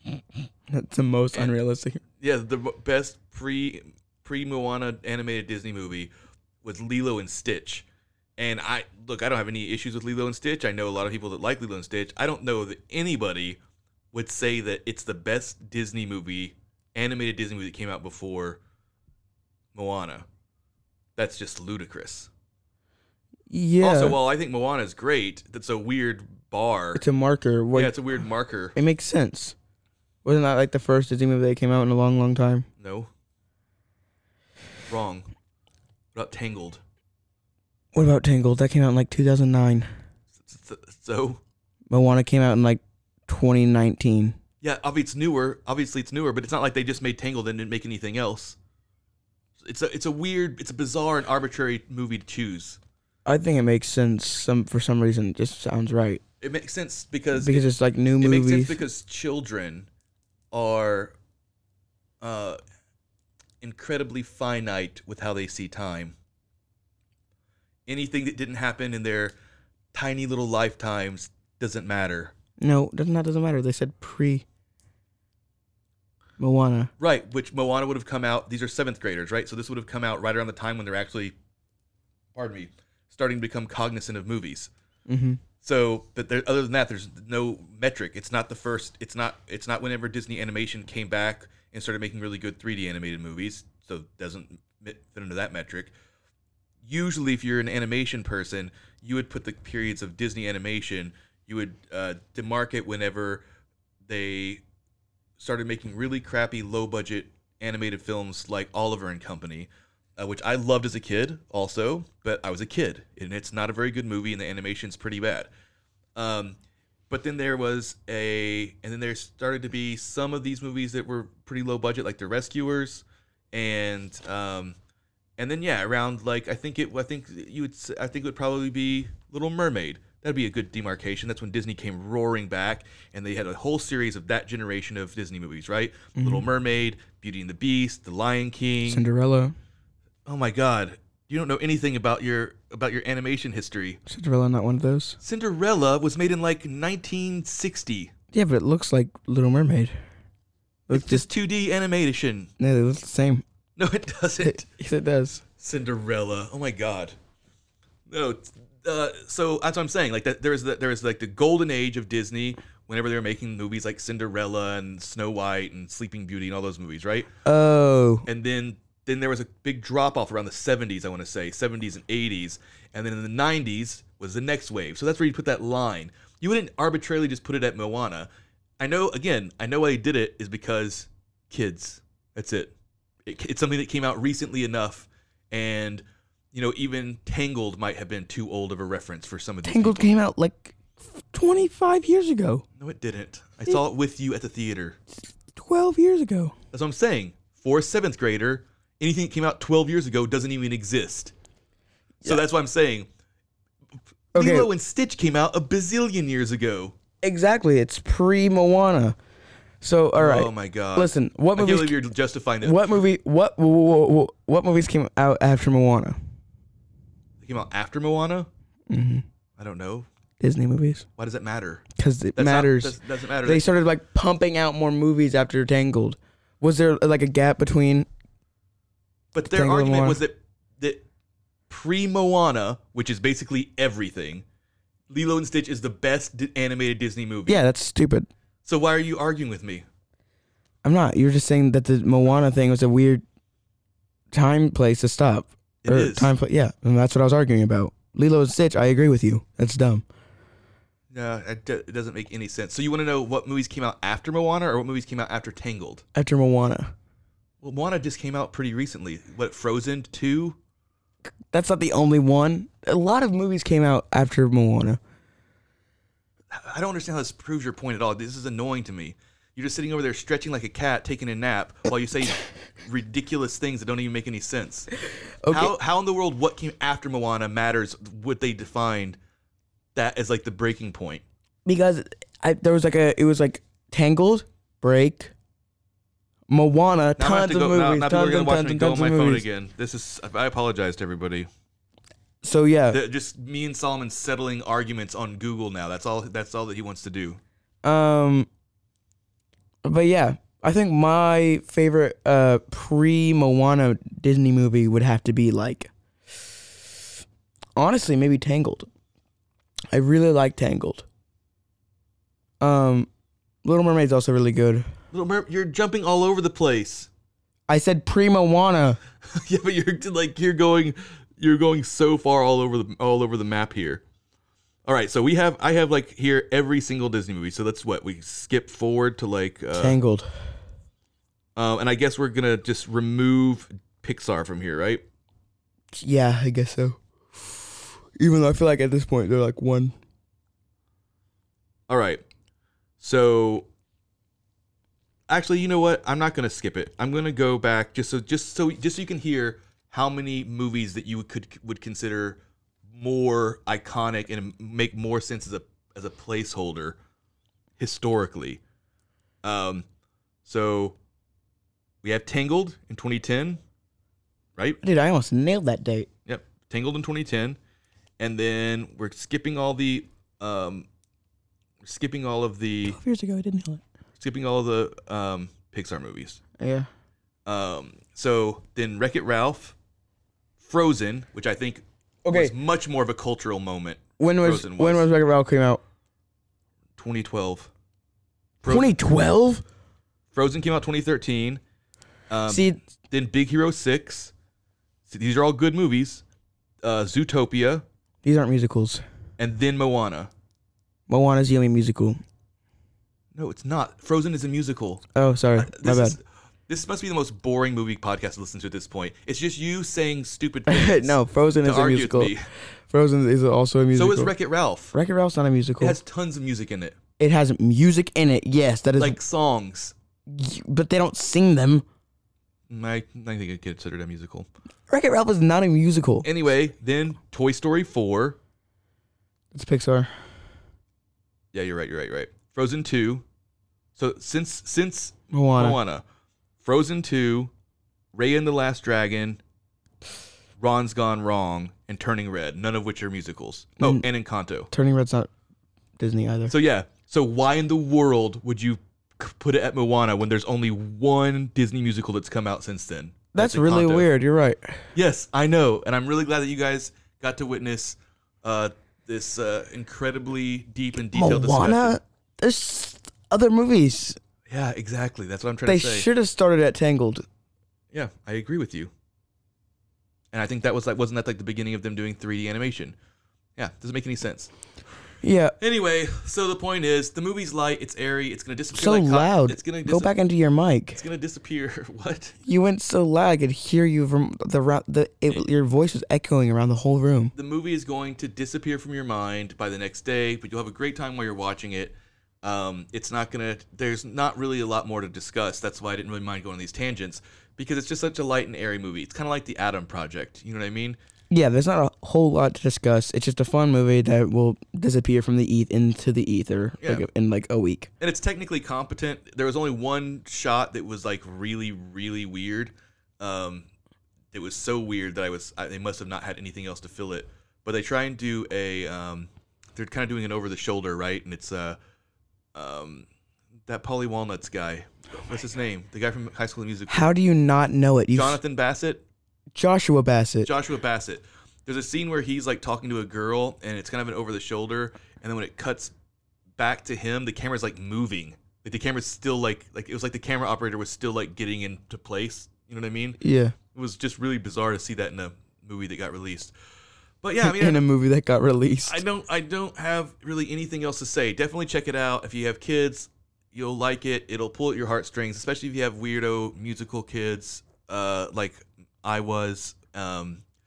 That's the most unrealistic. yeah, the b- best pre pre Moana animated Disney movie was Lilo and Stitch. And I look, I don't have any issues with Lilo and Stitch. I know a lot of people that like Lilo and Stitch. I don't know that anybody would say that it's the best Disney movie, animated Disney movie that came out before Moana. That's just ludicrous. Yeah. Also, while I think Moana is great, that's a weird bar. it's a marker. What, yeah, it's a weird marker. it makes sense. Wasn't that like the first Disney movie that came out in a long, long time? No. Wrong. What about Tangled? What about Tangled? That came out in like 2009. So Moana came out in like 2019. yeah, obviously it's newer. Obviously it's newer, but it's not like they just made Tangled and didn't make anything else. It's a it's a weird, it's a bizarre and arbitrary movie to choose. I think it makes sense. Some for some reason, it just sounds right It makes sense because because it, it's like new it makes sense movies. because children are uh, incredibly finite with how they see time. Anything that didn't happen in their tiny little lifetimes doesn't matter. no, doesn't that doesn't matter? They said pre Moana. Right, which Moana would have come out. These are seventh graders, right? So this would have come out right around the time when they're actually, pardon me, starting to become cognizant of movies. hmm So, but there, other than that, there's no metric. It's not the first. It's not. It's not whenever Disney Animation came back and started making really good 3D animated movies. So it doesn't fit into that metric. Usually, if you're an animation person, you would put the periods of Disney animation. You would uh, demarcate whenever they started making really crappy, low budget animated films like Oliver and Company, uh, which I loved as a kid, also, but I was a kid, and it's not a very good movie, and the animation's pretty bad. Um, but then there was a, and then there started to be some of these movies that were pretty low budget, like The Rescuers, and um, and then yeah, around like I think it, I think you would, s- I think it would probably be Little Mermaid. That'd be a good demarcation. That's when Disney came roaring back, and they had a whole series of that generation of Disney movies, right? Little Mermaid, Beauty and the Beast, The Lion King. Cinderella. Oh my god. You don't know anything about your about your animation history. Cinderella, not one of those. Cinderella was made in like 1960. Yeah, but it looks like Little Mermaid. Looks It's just just 2D animation. no, they look the same. No, it doesn't. yes, it does. Cinderella. Oh my god. No, t- uh, so that's what I'm saying. Like that, there is the, there is like the golden age of Disney whenever they were making movies like Cinderella and Snow White and Sleeping Beauty and all those movies, right? Oh, and then then there was a big drop off around the 70s i want to say 70s and 80s and then in the 90s was the next wave so that's where you put that line you wouldn't arbitrarily just put it at moana i know again i know why they did it is because kids that's it, it it's something that came out recently enough and you know even tangled might have been too old of a reference for some of these Tangled came out like 25 years ago, people. no it didn't i saw it with you at the theater 12 years ago. that's what i'm saying for a seventh grader anything that came out 12 years ago doesn't even exist so that's why i'm saying Okay, Lilo and Stitch came out a bazillion years ago. exactly. It's pre Moana. So, all right. Oh my god! Listen, what I can't movies- believe you're justifying that. What movie? What whoa, whoa, whoa, what movies came out after Moana? It came out after Moana? I don't know. Mm-hmm. Disney movies, Why does that matter? because it That's not- matters. that's- doesn't matter. They That- started like pumping out more movies after Tangled. Was there like a gap between? but their Tangled and argument Moana. was that that pre Moana, which is basically everything, Lilo and Stitch is the best di- animated Disney movie. Yeah, that's stupid. So why are you arguing with me? I'm not. You're just saying that the Moana thing was a weird time place to stop. It is. time pla- Yeah, and that's what I was arguing about. Lilo and Stitch. I agree with you. That's dumb. No, it, do- it doesn't make any sense. So you want to know what movies came out after Moana or what movies came out after Tangled? After Moana, Well, Moana just came out pretty recently. What Frozen two? that's not the only one. A lot of movies came out after Moana. I don't understand how this proves your point at all. This is annoying to me. You're just sitting over there stretching like a cat, taking a nap, while you say ridiculous things that don't even make any sense. Okay. How, how in the world what came after Moana matters? What they defined that as like the breaking point. because I, there was like a it was like Tangled, Break, Moana, Now I'm gonna have tons to of go. now- movies, now people are tons gonna and watch tons me and go tons on of my phone movies. again. This is. I apologize to everybody. So yeah, Th- just me and Solomon settling arguments on Google now. That's all. That's all that he wants to do. um, but yeah, I think my favorite uh pre Moana Disney movie would have to be like, honestly, maybe Tangled. I really like Tangled. Um, Little Mermaid's also really good. Little Mer- you're jumping all over the place. I said pre Moana. yeah, but you're like you're going you're going so far all over the all over the map here. All right, so we have I have like here every single Disney movie. So that's what we skip forward to like uh, Tangled. um and I guess we're going to just remove Pixar from here, right? Yeah, I guess so. Even though I feel like at this point they're like one. All right. So actually, you know what? I'm not going to skip it. I'm going to go back just so just so just so you can hear how many movies that you could would consider more iconic and make more sense as a as a placeholder historically. Um so we have Tangled in 2010, right? Dude, I almost nailed that date. Yep, Tangled in 2010, and then we're skipping all the um, skipping all of the Twelve years ago, I didn't nail it. skipping all of the um, Pixar movies. Yeah. Um, so then Wreck It Ralph, Frozen, which I think Okay. was much more of a cultural moment. When was Frozen when was Wreck-It Ralph came out? 2012? Frozen, 2012. Frozen came out 2013. Um, See, then Big Hero Six. See, these are all good movies. Uh, Zootopia, these aren't musicals. and then Moana. Moana's the only musical. No, it's not. Frozen is a musical. Oh, sorry, my Uh, This bad. is- this must be the most boring movie podcast to listen to at this point. It's just you saying stupid things. no, Frozen to is a argue musical. With me. Frozen is also a So musical. is Wreck It Ralph. Wreck-It Ralph's not a It musical. has tons of music in it, It has music in it. Yes, that is. like songs. Mm, but they don't sing them. I, I think I consider that musical. Wreck-It Ralph is not a musical. Anyway, then Toy Story 4. It's Pixar. Yeah, you're right. You're right. You're right. Frozen 2. So since since Moana. Moana, Frozen 2, Ray and the Last Dragon, Ron's Gone Wrong, and Turning Red. None of which are musicals. Oh, Mm. and Encanto. Turning Red's not Disney either. So yeah. So why in the world would you c- put it at Moana when there's only one Disney musical that's come out since then? That's really Encanto. weird. You're right. Yes, I know, and I'm really glad that you guys got to witness uh, this uh, incredibly deep and detailed Moana. There's other movies. discussion. Yeah, exactly. That's what I'm trying They to say. should have started at Tangled. Yeah, I agree with you. And I think that was like wasn't that like the beginning of them doing 3D animation? Yeah, doesn't make any sense. Yeah. Anyway, so the point is, the movie's light, it's airy, it's gonna disappear. So like hot- loud. It's gonna Go dis- back into your mic. It's gonna disappear. what? You went so loud I could hear you from the route. The it, your voice was echoing around the whole room. The movie is going to disappear from your mind by the next day, but you'll have a great time while you're watching it. Um, it's not gonna. There's not really a lot more to discuss. That's why I didn't really mind going on these tangents because it's just such a light and airy movie. It's kind of like the Adam Project. You know what I mean? Yeah, there's not a whole lot to discuss. It's just a fun movie that will disappear from the eth into the ether Yeah. like, in like a week. and it's technically competent. There was only one shot that was like really, really weird. Um, it was so weird that I was I, they must have not had anything else to fill it. But they try and do a um, they're kind of doing an over the shoulder, right? And it's uh, um, that Polly Walnuts guy. What's his name? The guy from High School Musical. How do you not know it? You Jonathan Bassett. Joshua Bassett. Joshua Bassett. There's a scene where he's like talking to a girl, and it's kind of an over the shoulder, and then when it cuts back to him, the camera's like moving. Like the camera's still like like it was like the camera operator was still like getting into place. You know what I mean? yeah, It was just really bizarre to see that in a movie that got released. But yeah, I mean, in a movie that got released. I don't I don't have really anything else to say. Definitely check it out. If you have kids, you'll like it. It'll pull at your heartstrings, especially if you have weirdo musical kids, uh, like I was. Um,